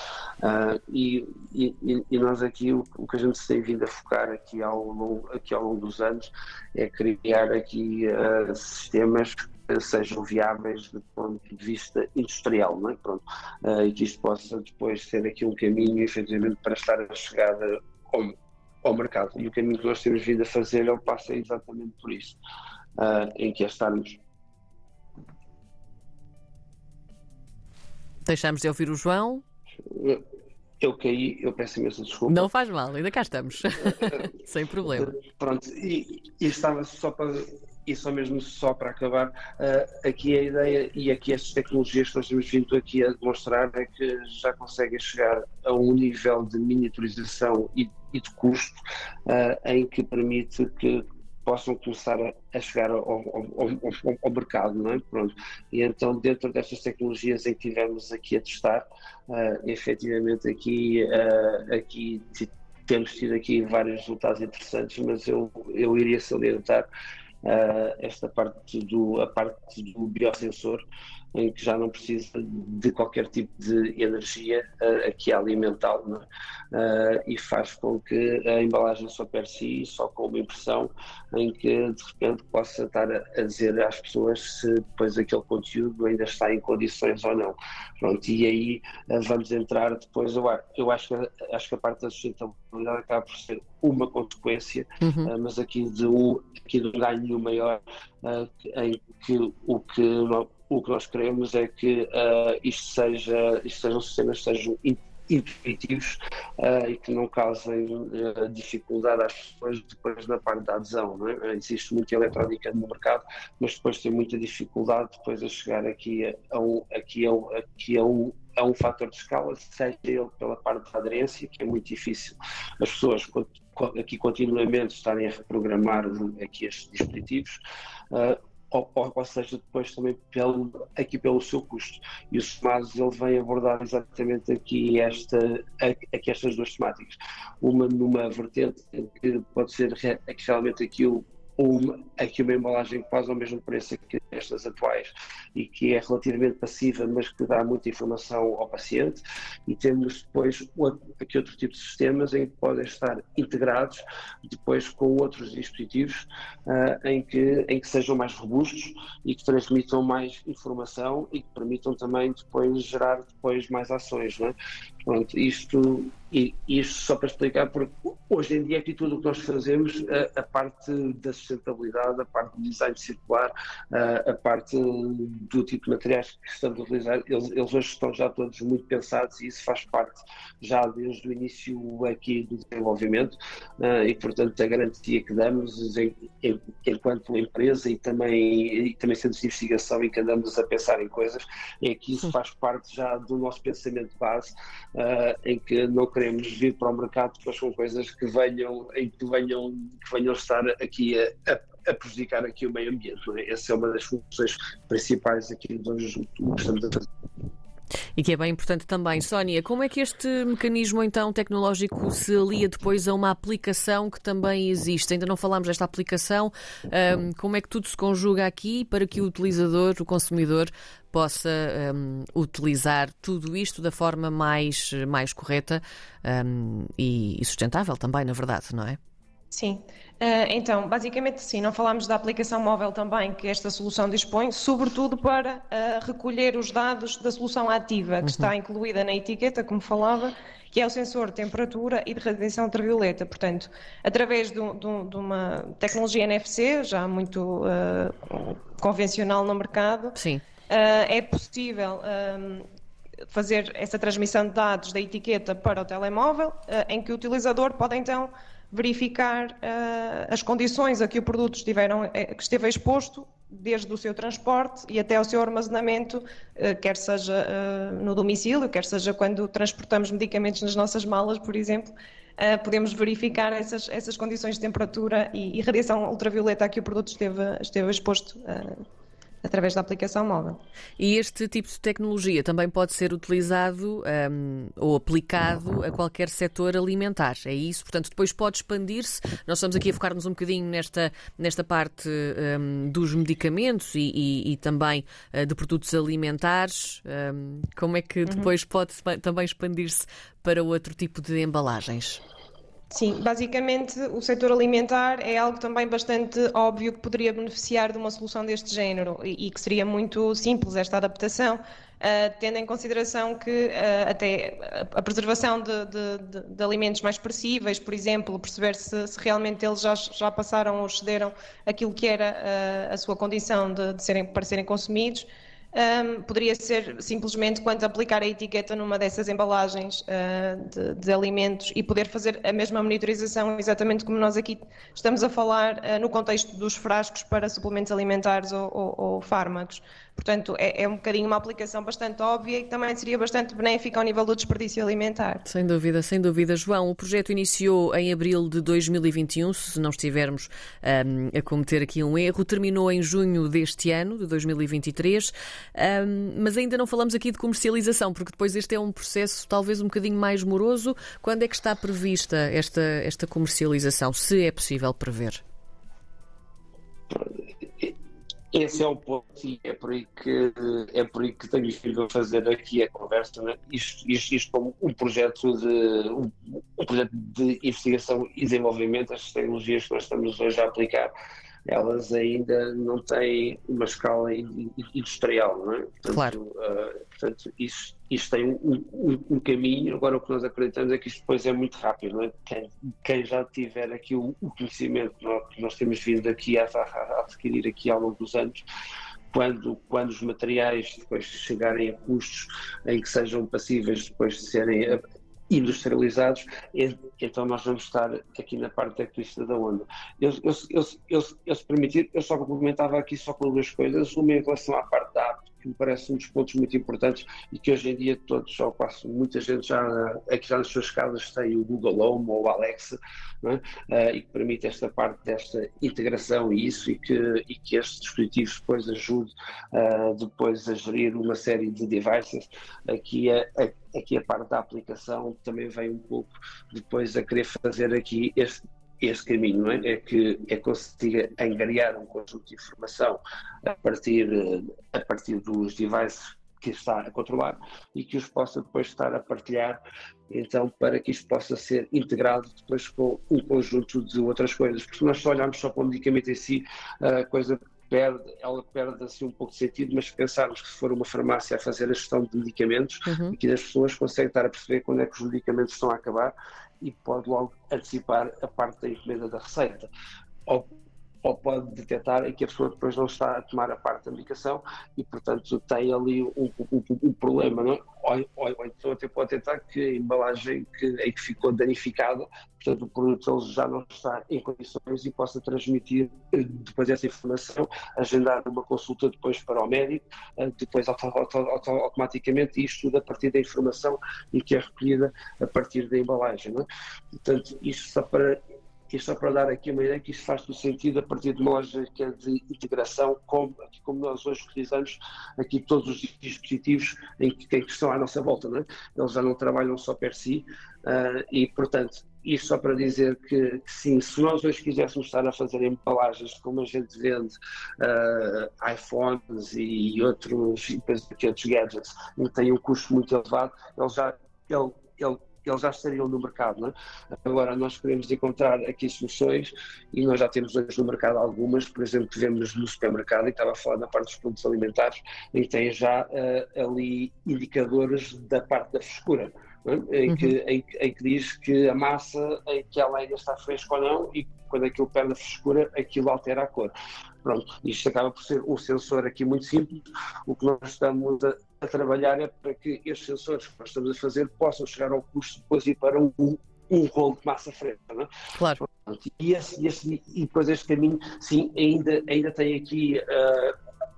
Uh, e, e, e, nós aqui o, o, que a gente tem vindo a focar aqui ao longo, aqui ao longo dos anos é criar aqui uh, sistemas sejam viáveis do ponto de vista industrial, não é? Pronto, uh, e que isto possa depois ser aqui um caminho, efetivamente, para estar a chegada ao, ao mercado. E o caminho que nós temos vindo a fazer, ele passa exatamente por isso, uh, em que é estarmos Deixamos de ouvir o João. Eu caí, eu peço imensa desculpa. Não faz mal, ainda cá estamos. Sem problema. Pronto, e, e estava só para e só mesmo só para acabar, uh, aqui a ideia e aqui estas tecnologias que nós temos vindo aqui a demonstrar é que já conseguem chegar a um nível de miniaturização e, e de custo uh, em que permite que possam começar a, a chegar ao, ao, ao, ao, mercado, não é? Pronto. E então, dentro destas tecnologias em que tivemos aqui a testar, uh, efetivamente aqui, uh, aqui temos tido aqui vários resultados interessantes, mas eu, eu iria salientar esta parte do, a parte do biosensor, em que já não precisa de qualquer tipo de energia uh, aqui a alimentá-lo uh, e faz com que a embalagem só per si, só com uma impressão, em que de repente possa estar a, a dizer às pessoas se depois aquele conteúdo ainda está em condições ou não. Pronto, e aí uh, vamos entrar depois, eu, eu acho, que, acho que a parte da sustentabilidade acaba por ser uma consequência, uhum. mas aqui de, um, aqui de um ganho maior, em que o que o que nós queremos é que uh, isto, seja, isto sejam sistemas sejam intuitivos uh, e que não causem uh, dificuldade às pessoas depois da parte da adesão. É? Existe muita eletrónica no mercado, mas depois tem muita dificuldade depois a chegar aqui a, um, aqui a, aqui a um, a um fator de escala, seja ele pela parte da aderência, que é muito difícil. As pessoas aqui continuamente estarem a reprogramar aqui estes dispositivos. Ou, ou, seja, depois também pelo, aqui pelo seu custo. E o SEMAS ele vem abordar exatamente aqui, esta, aqui estas duas temáticas. Uma numa vertente que pode ser realmente aquilo uma, aqui uma embalagem quase ao mesmo preço que estas atuais e que é relativamente passiva, mas que dá muita informação ao paciente. E temos depois aqui outro tipo de sistemas em que podem estar integrados depois com outros dispositivos uh, em, que, em que sejam mais robustos e que transmitam mais informação e que permitam também depois gerar depois mais ações. Não é? Pronto, isto, e, isto só para explicar, porque hoje em dia aqui tudo o que nós fazemos, a, a parte da sustentabilidade, a parte do design circular, a, a, parte do tipo de materiais que estamos a utilizar, eles, eles hoje estão já todos muito pensados e isso faz parte já desde o início aqui do desenvolvimento uh, e portanto a garantia que damos em, em, enquanto empresa e também, e também centros de investigação em que andamos a pensar em coisas, é que isso faz parte já do nosso pensamento base uh, em que não queremos vir para o mercado depois com coisas que venham, em que venham, que venham estar aqui a, a, a prejudicar aqui o meio ambiente. É? Essa é uma das funções principais aqui do que estamos a fazer. E que é bem importante também. Sónia, como é que este mecanismo então tecnológico se alia depois a uma aplicação que também existe? Ainda não falámos desta aplicação. Um, como é que tudo se conjuga aqui para que o utilizador, o consumidor, possa um, utilizar tudo isto da forma mais, mais correta um, e, e sustentável também, na verdade, não é? Sim, uh, então, basicamente sim, não falámos da aplicação móvel também que esta solução dispõe, sobretudo para uh, recolher os dados da solução ativa, que uhum. está incluída na etiqueta, como falava, que é o sensor de temperatura e de radiação ultravioleta. Portanto, através de, de, de uma tecnologia NFC, já muito uh, convencional no mercado, sim. É possível fazer essa transmissão de dados da etiqueta para o telemóvel, em que o utilizador pode então verificar uh, as condições a que o produto estiveram, eh, que esteve exposto, desde o seu transporte e até o seu armazenamento, quer seja no domicílio, quer seja quando transportamos medicamentos nas nossas malas, por exemplo. podemos verificar essas, essas condições de temperatura e, e, radiação ultravioleta a que o produto esteve, esteve exposto através da aplicação móvel. E este tipo de tecnologia também pode ser utilizado um, ou aplicado a qualquer setor alimentar, é isso? Portanto, depois pode expandir-se. Nós estamos aqui a focar-nos um bocadinho nesta, nesta parte um, dos medicamentos e, e, e também uh, de produtos alimentares. Um, como é que uhum. depois uhum. pode também expandir-se para outro tipo de embalagens? Sim, basicamente o setor alimentar é algo também bastante óbvio que poderia beneficiar de uma solução deste género e, e que seria muito simples esta adaptação, uh, tendo em consideração que uh, até a preservação de, de, de, de, alimentos mais perecíveis, por exemplo, perceber se, se, realmente eles já, já passaram ou excederam aquilo que era uh, a sua condição de, serem, para serem consumidos, um, poderia ser simplesmente quanto aplicar a etiqueta numa dessas embalagens uh, de, de, alimentos e poder fazer a mesma monitorização, exatamente como nós aqui estamos a falar uh, no contexto dos frascos para suplementos alimentares ou, ou, ou fármacos. Portanto, é, é, um bocadinho uma aplicação bastante óbvia e que também seria bastante benéfica ao nível do desperdício alimentar. Sem dúvida, sem dúvida. João, o projeto iniciou em abril de 2021, se não estivermos um, a cometer aqui um erro, terminou em junho deste ano, de 2023, um, mas ainda não falamos aqui de comercialização, porque depois este é um processo talvez um bocadinho mais moroso. Quando é que está prevista esta, esta comercialização, se é possível prever? Esse é o ponto e é por aí que, é por aí que tenho vindo a fazer aqui a conversa. Né? Isto, isto, isto como um projeto, de, um, um, projeto de investigação e desenvolvimento, as tecnologias que nós estamos hoje a aplicar, elas ainda não têm uma escala industrial. Não é? Portanto, claro. Uh, portanto, isto, isto tem um, um, um, caminho. Agora, o que nós acreditamos é que isto depois é muito rápido. É? Quem, quem, já tiver aqui o, o conhecimento que nós, que nós, temos vindo aqui a, a, adquirir aqui ao longo dos anos, quando, quando os materiais depois chegarem a custos em que sejam passíveis depois de serem industrializados, então nós vamos estar aqui na parte tecnista da onda. Eu, eu, eu, eu, se permitir, eu só complementava aqui só com duas coisas, uma em relação à parte da que me parece um dos pontos muito importantes e que hoje em dia todos, já passo, muita gente já aqui já nas suas casas tem o Google Home ou o Alexa é? uh, e que permite esta parte desta integração e isso e que, e que estes dispositivos depois ajude uh, depois a gerir uma série de devices. Aqui a, a, aqui a parte da aplicação também vem um pouco depois a querer fazer aqui este esse caminho, é? É que é consiga angariar um conjunto de informação a partir, a partir dos devices que está a controlar e que os possa depois estar a partilhar, então, para que isto possa ser integrado depois com um conjunto de outras coisas. Porque se nós só olharmos só para o medicamento em si, a coisa perde, ela perde assim um pouco de sentido, mas se pensarmos que se for uma farmácia a fazer a gestão de medicamentos, uhum. que as pessoas conseguem estar a perceber quando é que os medicamentos estão a acabar e pode logo antecipar a parte da encomenda da receita. Ou ou pode detectar que a pessoa depois não está a tomar a parte da medicação e, portanto, tem ali um, um, um problema, não é? ou, ou, então até pode detectar que a embalagem que, em que ficou danificada, portanto, o produto já não está em condições e possa transmitir eh, depois essa informação, agendar uma consulta depois para o médico, eh, depois auto, auto, auto, automaticamente, isto tudo a partir da informação e que é recolhida a partir da embalagem. Não é? Portanto, isto só para isto só para dar aqui uma ideia que isto faz todo sentido a partir de uma lógica de integração, como, como nós hoje utilizamos aqui todos os dispositivos em que, em que estão à nossa volta. Não é? Eles já não trabalham só per si uh, e, portanto, isto só para dizer que, que, sim, se nós hoje quiséssemos estar a fazer embalagens como a gente vende uh, iPhones e outros, e outros gadgets e têm um custo muito elevado, ele já ele, ele eles já estariam no mercado. É? Agora, nós queremos encontrar aqui soluções e nós já temos hoje no mercado algumas, por exemplo, que vemos no supermercado, e estava a falar na parte dos produtos alimentares, que tem já uh, ali indicadores da parte da frescura. É? Em, que, uhum. em, em, que, diz que a massa, em que ela ainda está fresca ou não, e quando aquilo perde a frescura, aquilo altera a cor. Pronto, isto acaba por ser um sensor aqui muito simples. O que nós estamos a, a trabalhar é para que estes sensores que nós estamos a fazer possam chegar ao custo depois ir para um, um rolo de massa fresca. Não é? Claro. E, esse, esse, e depois este caminho, sim, ainda, ainda tem aqui uh,